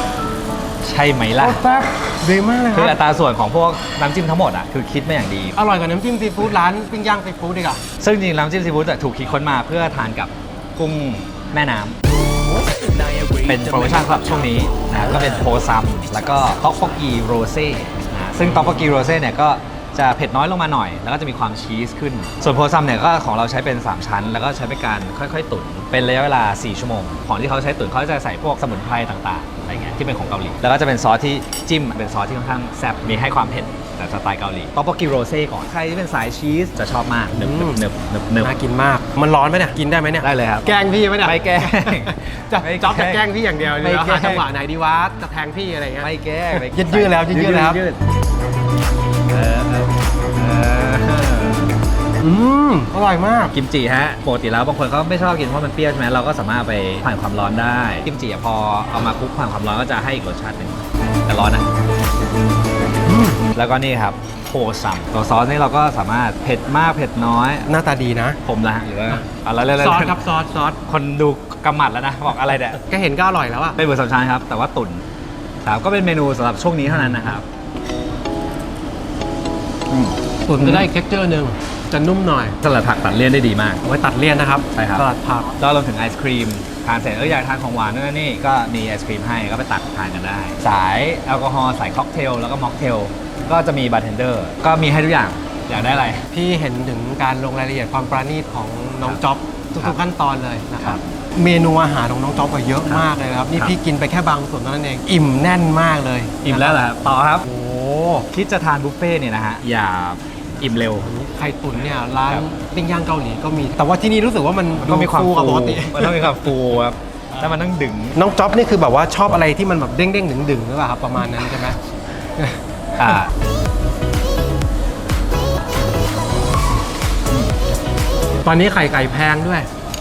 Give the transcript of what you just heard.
ช่ไหมโคล่ะตรแซ่บดีมากเลยคคืออัรับตราส่วนของพวกน้ำจิ้มทั้งหมดอะคือคิดมาอย่างดี อร่อยกว่าน้ำจิ้มซีฟู้ดร้านปิ้งย่างซีฟู้ดดีกว่าซึ่งจริงๆน้ำจิ้มซีฟู้ดอะถูกคิดค้นมาเพื่อทานกับกุ้งแม่น้ำเป็นโปรโมชั่นสำหรับช่วงนี้นะก็เป็นโพซัมแล้วก็ท็อกโปกีโรเซ่นะซึ่งท็อกโปกีโรเซ่เนี่ยก็จะเผ็ดน้อยลงมาหน่อย แล้วก็จะมีความชีสขึ้น ส่วนโพซัมเนี่ยก็ของเราใช้เป็น 3 ชั้น แล้วก็ใช้เป็นการค่อยๆ ตุ๋นเป็นระยะเวลา 4 ชั่วโมง ของที่เขาใช้ตุ๋นเขาจะใส่พวกสมุนไพรต่างๆอะไรเงี้ย ที่เป็นของเกาหลี แล้วก็จะเป็นซอสที่จิ้มเป็นซอสที่ค่อนข้างแซ่บมีให้ความเผ็ดแต่สไตล์เกาหลีท็อกโปกีโรเซ่ก่อนใครที่เป็นสายชีสจะชอบมากหนึบอืมๆหนึบๆหนึบๆหนึบน่ากินมาก มันร้อนไหมเนี่ย กินได้ไหมเนี่ย ได้เลยครับ แกล้งพี่ไหมเนี่ยไม่แกล้งจะไม่แกล้งจ๊อบจะแกล้งพี่อย่างเดียวไม่เดี๋ยวแกล้หางจังหวะไหนดีวะจะแทงพี่อะไรเงี้ย ไม่แก้ไม่ยืดๆแล้วยืดๆแล้วยืดๆเออเออเออ อืมอร่อยมาก กิมจิฮะปกติแล้วบางคนเขาไม่ชอบกินเพราะมันเปรี้ยวใช่ไหมเราก็สามารถเอาไปผ่านความร้อนได้ กิมจิอะพอเอามาคลุกผ่านความร้อนก็จะให้อีกรสชาติหนึ่งแต่ร้อนนะอืมแล้วก็นี่ครับโพซัมตัวซอสนี่เราก็สามารถเผ็ดมากเผ็ดน้อย หน้าตาดีนะผมละฮะหรือว่าเอาละเรื่อยๆซอสครับซอสซอสคนดูกำหมัดแล้วนะบอกอะไรเนี่ยแค่เห็นก็อร่อยแล้วอะเป็นหมูสามชั้นครับ แต่ว่าตุ๋นครับก็เป็นเมนูสำหรับช่วงนี้เท่านั้นนะครับ ตุ๋นจะได้เท็กเจอร์หนึ่งจะนุ่มหน่อย สลัดผักตัดเลี่ยนได้ดีมาก เอาไว้ตัดเลี่ยนนะครับใช่ครับ สลัดผักแล้วรวมถึงไอศครีมทานเสร็จเอออยากทานของหวานนู่นนนี่ก็มีไอศครีมให้ก็ไปตักทานกันได้ สายแอลกอฮอล์สายค็อกเทลแล้วก็ม็อกเทลก็จะมีบาร์เทนเดอร์ก็มีให้ทุกอย่างอยากได้อะไร พี่เห็นถึงการลงรายละเอียดความปราณีตของน้องจ๊อบครัทุบกๆขั้นตอนเลยนะคครัรับบเมนูอาหารของน้องจ๊อบก็เยอะครับมากเลยนะครับ นี่ครับพี่กินไปแค่บางส่วนเท่านั้นเอง อิ่มแน่นมากเลย อิ่มแล้วเหรอครับต่อครับโอ้คิดจะทานบุฟเฟ่ต์เนี่ยนะฮะอย่า อิ่มเร็ว ไข่ตุ๋นเนี่ยร้านครับ ปิ้งย่างเกาหลีก็มี แต่ว่าที่นี่รู้สึกว่ามันต้องมีความดูฟูกับปกติ มันต้องมีความฟูครับแล้วมันต้องดึงน้องจ๊อบนี่คือแบบว่าชอบอะไรที่มันแบบเด้งเด้งดึงดึงๆหรือเปล่าครับประมาณนั้นใช่ไหม อ่าตอนนี้ไข่ไก่แพงด้วย